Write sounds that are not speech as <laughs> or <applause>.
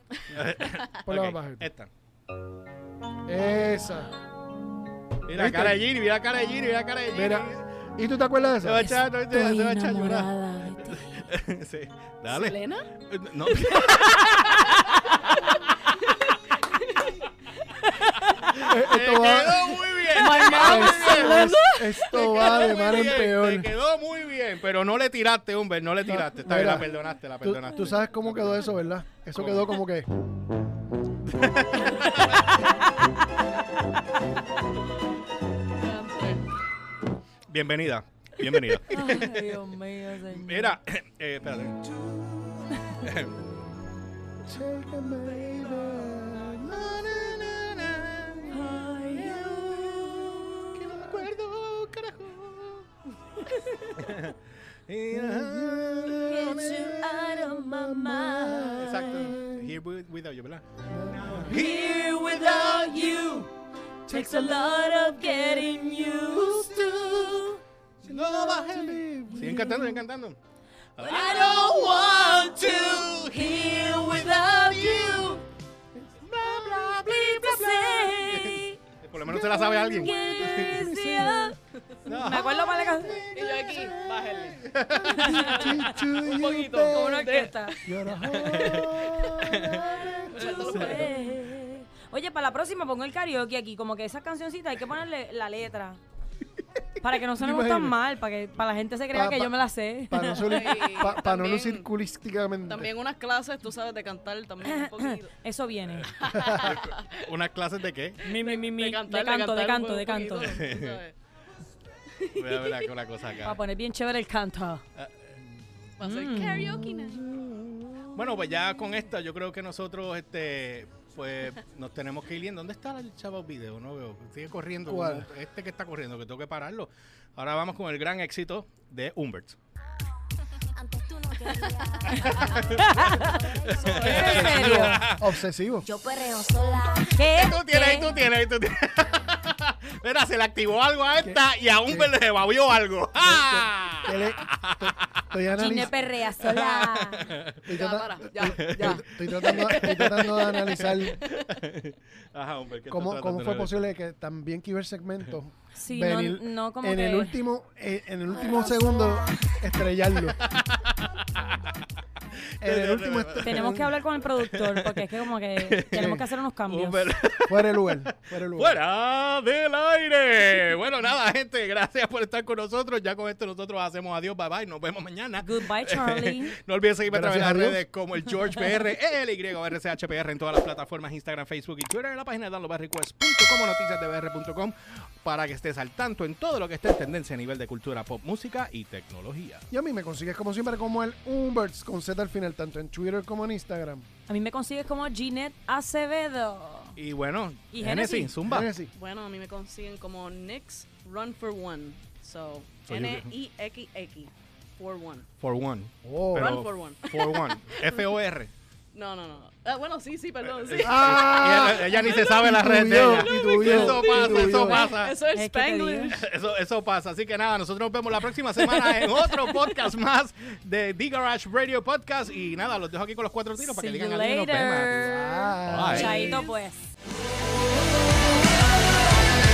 Ponla Ok, Eh, más bajita. Esta. Esa. Mira la ¿Viste? cara de Gini, mira la cara de Gini, mira la cara de Gini. Mira, ¿y tú te acuerdas Se de va a esa? echar, se va a echar a llorar. <laughs> Sí, dale. ¿Selena? No. <laughs> Eh, Te Esto va, quedó muy bien. <laughs> esto, esto va de mal en Te peor. quedó muy bien, pero no le tiraste, hombre, no le tiraste. Está bien, mira, la perdonaste, la Tú, perdonaste. tú sabes cómo quedó eso, ¿verdad? Eso ¿Cómo? quedó como que. Bienvenida, <laughs> bienvenida. Ah. Ay, Dios mío, señor. Mira, <coughs> eh, espérate. Que no me acuerdo, carajo. Exacto. Here with- without you, ¿verdad? Here without you takes a lot of getting used to. No bajé. Siguen cantando, siguen cantando. I don't want to here without you. Blah, blah, blah, blah, blah. Por lo menos se la sabe alguien. Get easier. Me acuerdo para la canción. Y yo aquí, bájenle. Un poquito, Como una orquesta. <laughs> Oye, para la próxima pongo el karaoke aquí, como que esas cancioncitas hay que ponerle la letra. Para que no se nos Imagina. tan mal, para que para la gente se crea Pa- que pa- yo me la sé. <laughs> Para no, soli- Ay, pa- pa no también- lucir culísticamente. También unas clases, tú sabes, de cantar también <laughs> un poquito. <laughs> Eso viene. ¿Unas clases de qué? Mi, mi, mi, mi. De, cantar, canto, de cantar canto, un de <laughs> canto. poquito, tú sabes, Voy a ver la- una cosa Para acá. poner bien chévere el canto. para hacer Mm. karaoke night. Bueno, pues ya con esta, yo creo que nosotros, este, pues nos tenemos que ir yendo. ¿Dónde está el chavo video? No veo. Sigue corriendo. ¿Cuál? como Este que está corriendo, que tengo que pararlo. Ahora vamos con el gran éxito de Humbert. Antes tú no querías. ¿Es en serio? Obsesivo. Yo perreo sola. ¿Qué? Ahí tú tienes, ahí ¿Qué? tú tienes, ahí tú tienes. <laughs> Mira, se le activó algo a esta y a Humbert le babió algo. ¡Ah! Que le- estoy- estoy Chine analiz- <laughs> perrea sola. estoy Ya, trata- para, ya, ya. estoy tratando- estoy tratando de analizar Ajá, Humbert, ¿qué cómo, estás cómo tratando fue de- posible que también que iba el segmento Sí, no, venir no como en que... el último eh, en el último segundo <laughs> estrellarlo. en el último estre- Tenemos que hablar con el productor porque es que como <laughs> que tenemos que hacer unos cambios. <laughs> Humbert. fuera de lugar, fuera de lugar. ¡Fuera del aire! Bueno, nada, gente, gracias por estar con nosotros. Ya con esto nosotros hacemos adiós, bye bye, nos vemos mañana. Goodbye, <laughs> Charlie. No olviden seguirme a través de Gracias las a Dios. redes como el George PR, el YRCHPR en todas las plataformas, Instagram, Facebook y Twitter, en la página de danlobarrequest.com o noticiasdbr.com para que estés al tanto en todo lo que esté en tendencia a nivel de cultura, pop, música y tecnología. Y a mí me consigues como siempre como el Umberts con Z al final, tanto en Twitter como en Instagram. A mí me consigues como Ginette Acevedo. Y bueno, Y Genesis, Genesis. Zumba. Genesis. Bueno, a mí me consiguen como Nix Run for One. So, Soy yo. N-I-X-X. For One. For One. Oh. Pero- Run for One. For <laughs> One. F-O-R. No, no, no. Ah, bueno, sí, sí, perdón. Eh, Sí. Y Ah, ella, ella ni se sabe las redes de ella. Titubió, Eso pasa, eso titubió. pasa. Eso Es es que te Spanglish. Eso, eso pasa. Así que nada, nosotros nos vemos la próxima semana en <laughs> otro podcast más de The Garage Radio Podcast. Y nada, los dejo aquí con los cuatro tiros para que See digan you adiós y nos vemos. later. Bye. Bye. Chaito pues. Yo